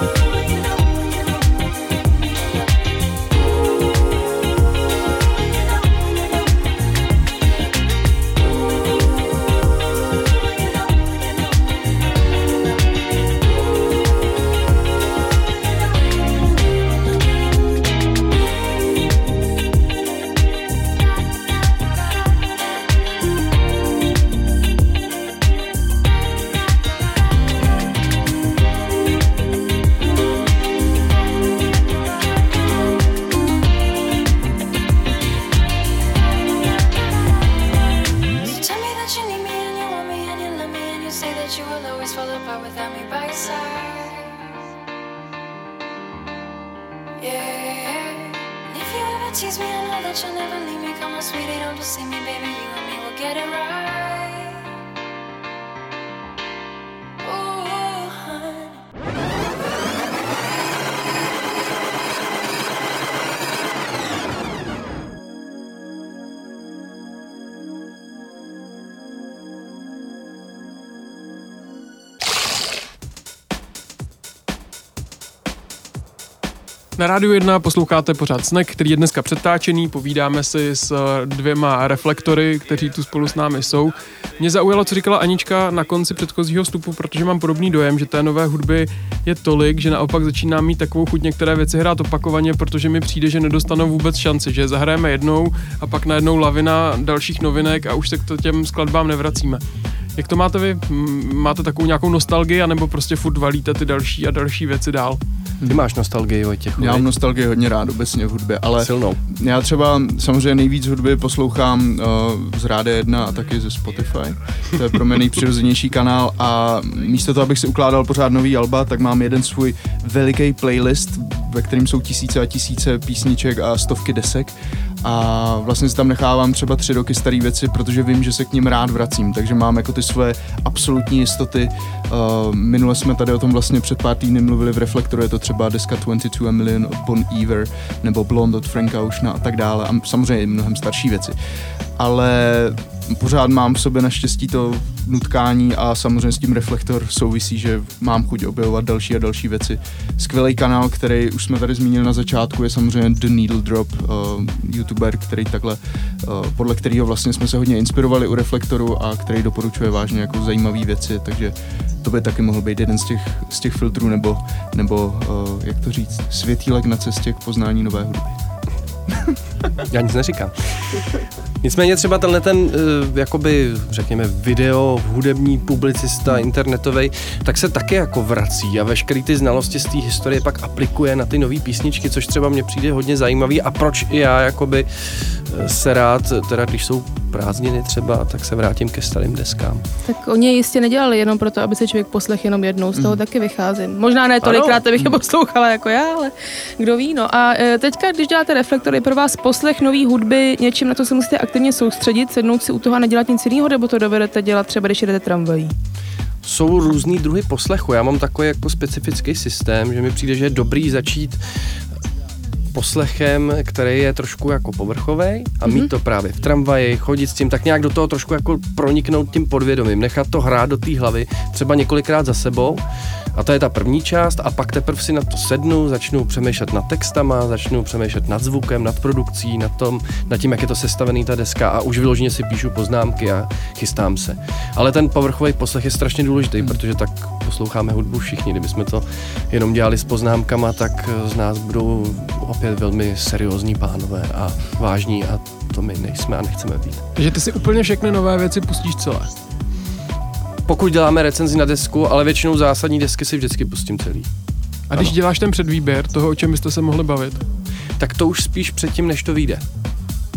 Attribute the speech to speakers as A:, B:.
A: Tease me, I know that you'll never leave me. Come on, sweetie, don't deceive me, baby. You and me will get it right.
B: Na Rádiu 1 posloucháte pořád Snack, který je dneska přetáčený, povídáme si s eh, dvěma reflektory, kteří tu spolu s námi jsou. Mě zaujalo, co říkala Anička na konci předchozího vstupu, protože mám podobný dojem, že té nové hudby je tolik, že naopak začínám mít takovou chuť některé věci hrát opakovaně, protože mi přijde, že nedostanou vůbec šanci, že zahrajeme jednou a pak najednou lavina dalších novinek a už se k těm skladbám nevracíme. Jak to máte vy? Máte takovou nějakou nostalgii, anebo prostě furt valíte ty další a další věci dál?
C: Ty máš nostalgii, Vojtěch.
D: Já mám nostalgii hodně rád obecně v hudbě, ale
C: Silnou.
D: já třeba samozřejmě nejvíc hudby poslouchám uh, z Ráde 1 a taky ze Spotify. To je pro mě nejpřirozenější kanál a místo toho, abych si ukládal pořád nový alba, tak mám jeden svůj veliký playlist, ve kterým jsou tisíce a tisíce písniček a stovky desek a vlastně si tam nechávám třeba tři roky staré věci, protože vím, že se k ním rád vracím, takže mám jako ty svoje absolutní jistoty. Uh, minule jsme tady o tom vlastně před pár týdny mluvili v Reflektoru, je to třeba deska 22 a Million od Bon Iver nebo Blonde od Franka Oceana a tak dále a samozřejmě mnohem starší věci. Ale pořád mám v sobě naštěstí to nutkání a samozřejmě s tím reflektor souvisí, že mám chuť objevovat další a další věci. Skvělý kanál, který už jsme tady zmínili na začátku, je samozřejmě The Needle Drop, uh, youtuber, který takhle, uh, podle kterého vlastně jsme se hodně inspirovali u reflektoru a který doporučuje vážně jako zajímavé věci, takže to by taky mohl být jeden z těch, z těch filtrů nebo, nebo uh, jak to říct, světílek na cestě k poznání nové hudby.
C: Já nic neříkám. Nicméně třeba tenhle ten, uh, jakoby, řekněme, video, hudební publicista, internetový, tak se taky jako vrací a veškerý ty znalosti z té historie pak aplikuje na ty nové písničky, což třeba mně přijde hodně zajímavý a proč i já jakoby eh, se rád, teda když jsou prázdniny třeba, tak se vrátím ke starým deskám.
E: Tak oni je jistě nedělali jenom proto, aby se člověk poslech jenom jednou, z toho
D: Mhm.
E: taky vycházím. Možná ne tolikrát, abych je poslouchala jako já, ale kdo ví, no. A e, teďka, když děláte reflektory, pro vás poslech nový hudby něčím, na co se musíte aktivně soustředit, sednout si u toho a nedělat nic jiného, nebo to dovedete dělat třeba, když jedete tramvají?
C: jsou různý druhy poslechu. Já mám takový jako specifický systém, že mi přijde, že je dobrý začít poslechem, který je trošku jako povrchový a mít to právě v tramvaji, chodit s tím, tak nějak do toho trošku jako proniknout tím podvědomím, nechat to hrát do té hlavy, třeba několikrát za sebou. A to je ta první část a pak teprve si na to sednu, začnu přemýšlet nad textama, začnu přemýšlet nad zvukem, nad produkcí, nad, tom, nad tím, jak je to sestavený ta deska a už vyloženě si píšu poznámky a chystám se. Ale ten povrchový poslech je strašně důležitý, protože tak posloucháme hudbu všichni. Kdybychom to jenom dělali s poznámkama, tak z nás budou opět velmi seriózní pánové a vážní a to my nejsme a nechceme být.
B: Takže ty si úplně všechny nové věci pustíš celé.
C: Pokud děláme recenzi na desku, ale většinou zásadní desky si vždycky pustím celý.
B: A když
C: Ano.
B: děláš ten předvýběr toho, o čem byste se mohli bavit,
C: tak to už spíš předtím, než to vyjde.